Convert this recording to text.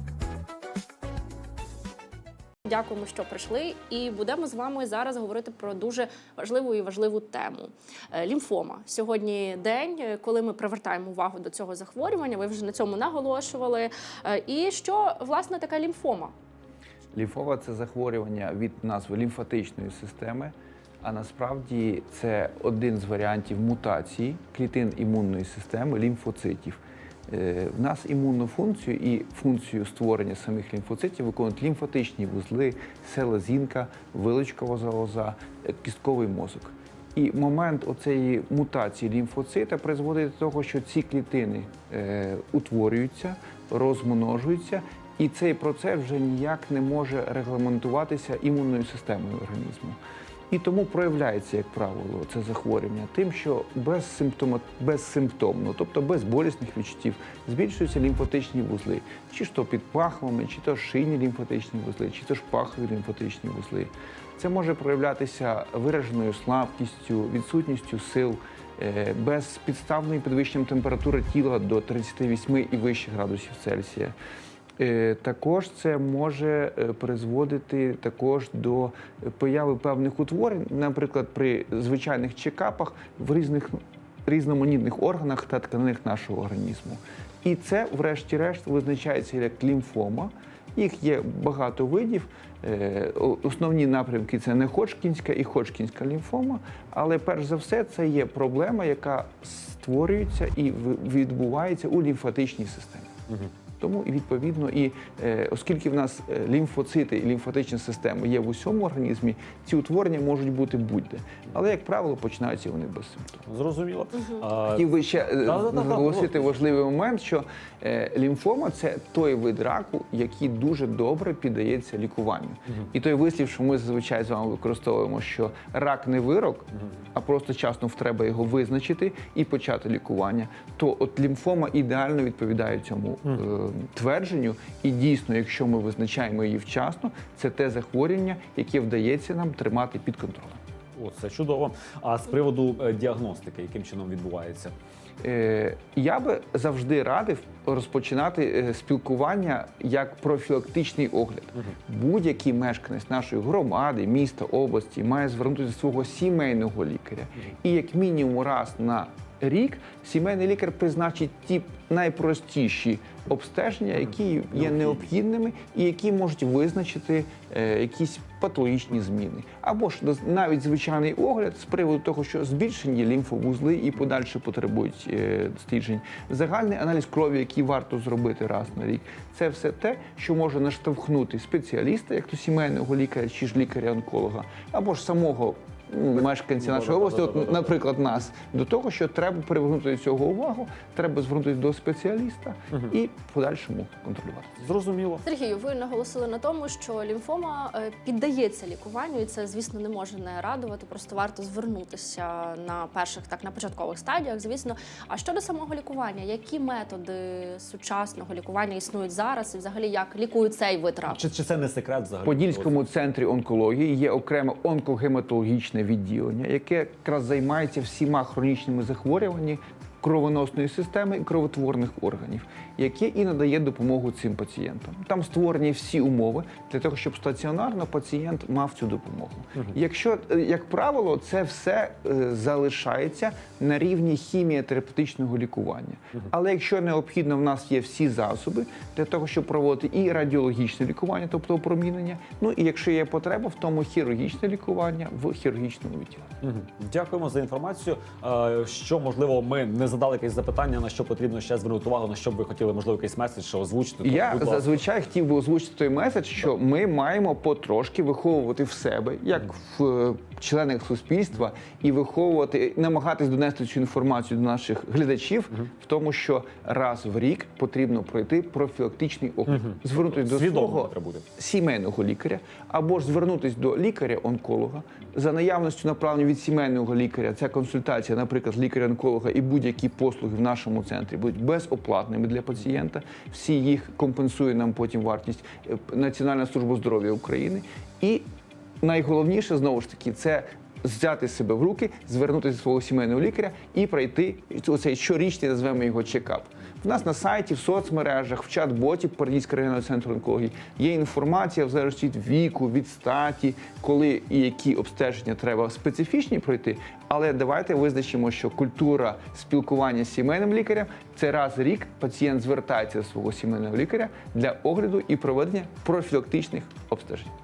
Дякуємо, що прийшли, і будемо з вами зараз говорити про дуже важливу і важливу тему Е, лімфома. Сьогодні день, е, коли ми привертаємо увагу до цього захворювання. Ви вже на цьому наголошували. Е, І що власне така лімфома? Лімфова це захворювання від назви лімфатичної системи, а насправді це один з варіантів мутації клітин імунної системи лімфоцитів. Е, В нас імунну функцію і функцію створення самих лімфоцитів виконують лімфатичні вузли, селезінка, виличкова залоза, е, кістковий мозок. І момент оцеї мутації лімфоцита призводить до того, що ці клітини е, утворюються, розмножуються, і цей процес вже ніяк не може регламентуватися імунною системою організму. І тому проявляється, як правило, це захворювання тим, що безсимптома, безсимптомно, тобто без болісних відчуттів, збільшуються лімфатичні вузли, чи ж то під пахвами, чи то шийні лімфатичні вузли, чи то ж пахові лімфатичні вузли. Це може проявлятися вираженою слабкістю, відсутністю сил, е, безпідставною підвищенням температури тіла до 38 і вище градусів Цельсія. Е, Також це може е, призводити також до появи певних утворень, наприклад, при звичайних чекапах в різних різноманітних органах та тканинах нашого організму. І це, врешті-решт, визначається як лімфома. Їх є багато видів. Е, Основні напрямки це не Ходжкінська і Ходжкінська лімфома, але перш за все це є проблема, яка створюється і відбувається у лімфатичній системі. Тому і відповідно, і е, оскільки в нас е, лімфоцити і лімфатична система є в усьому організмі, ці утворення можуть бути будь-де. Але, як правило, починаються вони без симптомів. Зрозуміло. Хотів би ще е, наголосити важливий момент, що лімфома це той вид раку, який дуже добре піддається лікуванню. І той вислів, що ми зазвичай з вами використовуємо, що рак не вирок, а просто часно треба його визначити і почати лікування. То от лімфома ідеально відповідає цьому твердженню. І дійсно, якщо ми визначаємо її вчасно, це те захворювання, яке вдається нам тримати під контролем. О, це чудово. А з приводу е, діагностики, яким чином відбувається? Е, Я би завжди радив розпочинати е, спілкування як профілактичний огляд. Будь-який мешканець нашої громади, міста, області має звернутися до свого сімейного лікаря. І як мінімум раз на рік сімейний лікар призначить ті найпростіші обстеження, які є необхідними і які можуть визначити е, якісь патологічні зміни. Або ж навіть звичайний огляд з приводу того, що збільшені лімфовузли і подальше потребують е, досліджень. Загальний аналіз крові, який варто зробити раз на рік. Це все те, що може наштовхнути спеціаліста, як то сімейного лікаря чи ж лікаря-онколога, або ж самого. М, Мешканця нашої області, от, наприклад, нас до того, що треба привернути до цього увагу, треба звернутися до спеціаліста і в подальшому контролювати. Зрозуміло. Сергію, ви наголосили на тому, що лімфома е, піддається лікуванню, і це, звісно, не може не радувати. Просто варто звернутися на перших, так на початкових стадіях, звісно. А щодо самого лікування, які методи сучасного лікування існують зараз, і взагалі як лікують цей вид раку? Чи, чи це не секрет взагалі? В Подільському центрі онкології є окреме онкогематологічне відділення, яке якраз займається всіма хронічними захворюваннями кровоносної системи і кровотворних органів, яке і надає допомогу цим пацієнтам. Там створені всі умови для того, щоб стаціонарно пацієнт мав цю допомогу. Якщо, е, як правило, це все е, залишається на рівні хіміотерапевтичного лікування. Але якщо необхідно, в нас є всі засоби для того, щоб проводити і радіологічне лікування, тобто опромінення. Ну і якщо є потреба, в тому хірургічне лікування в хірургічному відділенні. Дякуємо за інформацію. Е, Що можливо ми не не задали якесь запитання, на що потрібно ще звернути увагу, на що б ви хотіли, можливо, якийсь меседж що озвучити. то, Я будь ласка. зазвичай хотів би озвучити той меседж, що ми маємо потрошки виховувати в себе, як в е, членах суспільства, і виховувати, намагатись донести цю інформацію до наших глядачів, в тому, що раз в рік потрібно пройти профілактичний огляд, звернутися до Свідомо свого треба бути. сімейного лікаря, або ж звернутися до лікаря-онколога за наявністю направлення від сімейного лікаря. Ця консультація, наприклад, лікаря-онколога і будь-які послуги в нашому центрі будуть безоплатними для пацієнта. Всі їх компенсує нам потім вартість е, Національна служба здоров'я України. І найголовніше знову ж таки це. Взяти себе в руки, звернутися до свого сімейного лікаря і пройти оцей щорічний, назвемо його чекап. В нас на сайті, в соцмережах, в чат-боті Парадійського регіонального центру онкології є інформація в залежності від віку, від статі, коли і які обстеження треба специфічні пройти. Але давайте визначимо, що культура спілкування з сімейним лікарем це раз в рік пацієнт звертається до свого сімейного лікаря для огляду і проведення профілактичних обстежень.